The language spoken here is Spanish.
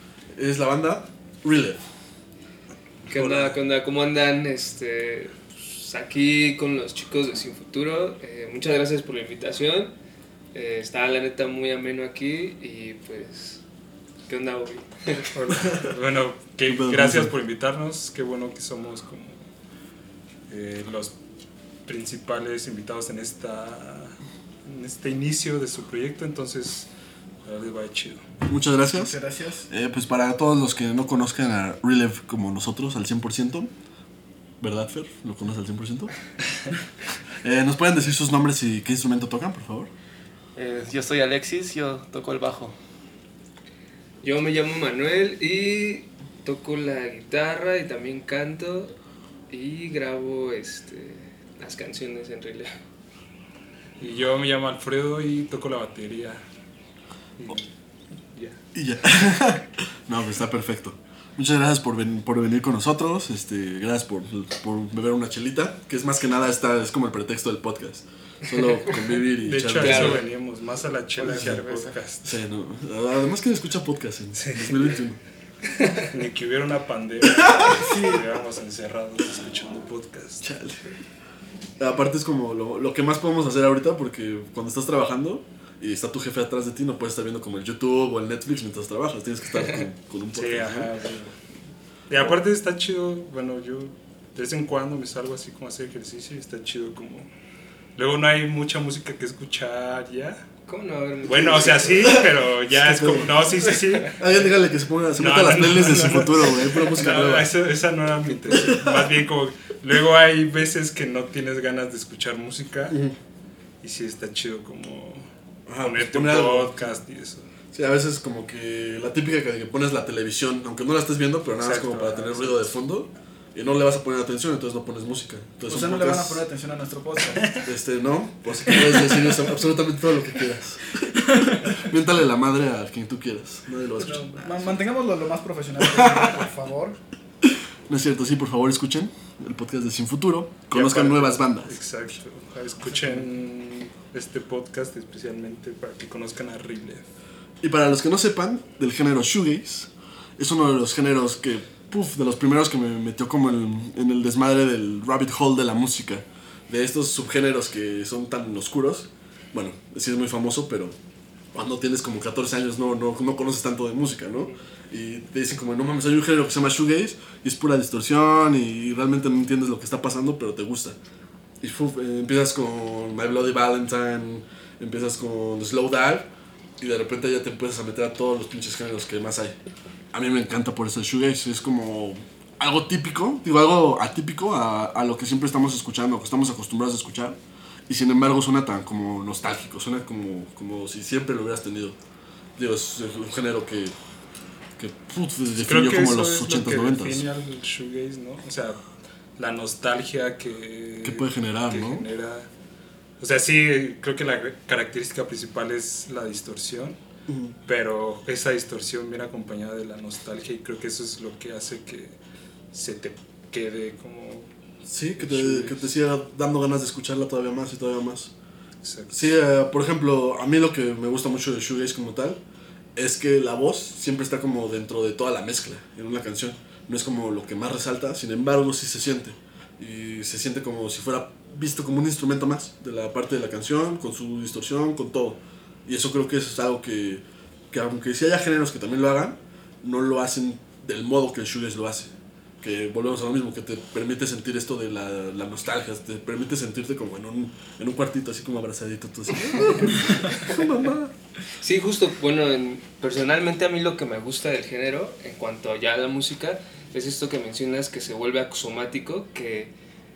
Es la banda Relive. ¿Qué onda? ¿Qué onda? ¿Cómo andan? Este, pues, aquí con los chicos de Sin Futuro. Eh, muchas gracias por la invitación. Eh, está la neta muy ameno aquí y pues... ¿Qué onda, Bobby? Hola. Bueno, que gracias por invitarnos. Qué bueno que somos como eh, los principales invitados en esta en este inicio de su proyecto. Entonces, la verdad va chido. Muchas gracias. Muchas gracias. Eh, pues para todos los que no conozcan a Relive como nosotros al 100%, ¿verdad, Fer? ¿Lo conoces al 100%? Eh, ¿Nos pueden decir sus nombres y qué instrumento tocan, por favor? Eh, yo soy Alexis, yo toco el bajo. Yo me llamo Manuel y toco la guitarra y también canto y grabo este, las canciones en realidad. Y yo me llamo Alfredo y toco la batería. Y ya. Y ya. no, pues está perfecto. Muchas gracias por, ven- por venir con nosotros. Este, gracias por, por beber una chelita, que es más que nada esta, es como el pretexto del podcast. Solo convivir y De hecho, a eso Claro. veníamos, más a la chela que al podcast. Sí, no. Además que escucha podcast en 2021. Ni que hubiera una pandemia. sí. Estuviéramos encerrados escuchando podcast. Chale. Aparte es como lo, lo que más podemos hacer ahorita porque cuando estás trabajando y está tu jefe atrás de ti no puedes estar viendo como el YouTube o el Netflix mientras trabajas, tienes que estar con, con un podcast. Sí, ajá. Y aparte está chido, bueno, yo de vez en cuando me salgo así como a hacer ejercicio y está chido como... Luego no hay mucha música que escuchar ya. ¿Cómo no? haber Bueno, o sea, sí, pero ya es como... No, sí, sí, sí. Alguien dígale que se ponga, se No, meta no, las no, playlists de no, su no. futuro, güey, pura música No, nueva. eso- esa no era mi intención. Más bien como... Luego hay veces que no tienes ganas de escuchar música y sí está chido como Ajá, ponerte poner un algo. podcast y eso. Sí, a veces como que la típica que, pones la televisión, aunque no la estés viendo, pero nada más como para tener ruido de fondo y no le vas a poner atención, entonces no pones música. Entonces O sea, no le van a poner atención a nuestro podcast. Este, no, pues si puedes decir eso, absolutamente todo lo que quieras. Miéntale la madre a quien tú quieras, nadie lo va a Pero escuchar. ma- mantengámoslo lo más profesional posible, por favor. No es cierto, sí, por favor escuchen el podcast de Sin Futuro, conozcan nuevas bandas. Exacto. Escuchen este podcast especialmente para que conozcan a Rile. Y para los que no sepan, del género shoegaze, es uno de los géneros que, puf, de los primeros que me metió como en, en el desmadre del rabbit hole de la música. De estos subgéneros que son tan oscuros. Bueno, sí es muy famoso, pero cuando tienes como 14 años no, no, no conoces tanto de música, ¿no? Y te dicen como, no mames, hay un género que se llama shoegaze y es pura distorsión y realmente no entiendes lo que está pasando, pero te gusta. Y fuf, eh, empiezas con My Bloody Valentine, empiezas con Slow Dive y de repente ya te empiezas a meter a todos los pinches géneros que más hay. A mí me encanta por eso el shoegaze, es como algo típico, digo algo atípico a, a lo que siempre estamos escuchando, que estamos acostumbrados a escuchar. Y sin embargo suena tan como nostálgico, suena como, como si siempre lo hubieras tenido. Digo, es un género que, que puf, definió como los es 80s, lo que 90s. define al shoegaze, ¿no? O sea, la nostalgia que... Que puede generar, que ¿no? genera... O sea, sí, creo que la característica principal es la distorsión, Ujú. pero esa distorsión viene acompañada de la nostalgia y creo que eso es lo que hace que se te quede como... Sí, que te, que te siga dando ganas de escucharla todavía más y todavía más. Exacto. Sí, eh, por ejemplo, a mí lo que me gusta mucho de Shoegaze como tal es que la voz siempre está como dentro de toda la mezcla en una canción. No es como lo que más resalta, sin embargo sí se siente. Y se siente como si fuera visto como un instrumento más de la parte de la canción, con su distorsión, con todo. Y eso creo que eso es algo que, que aunque sí haya géneros que también lo hagan, no lo hacen del modo que el Shoegaze lo hace. Que volvemos a lo mismo, que te permite sentir esto de la, la nostalgia, te permite sentirte como en un, en un cuartito así como abrazadito, tú así. Mamá. Sí, justo, bueno, en- personalmente a mí lo que me gusta del género, en cuanto ya a la música, es esto que mencionas que se vuelve axomático, que,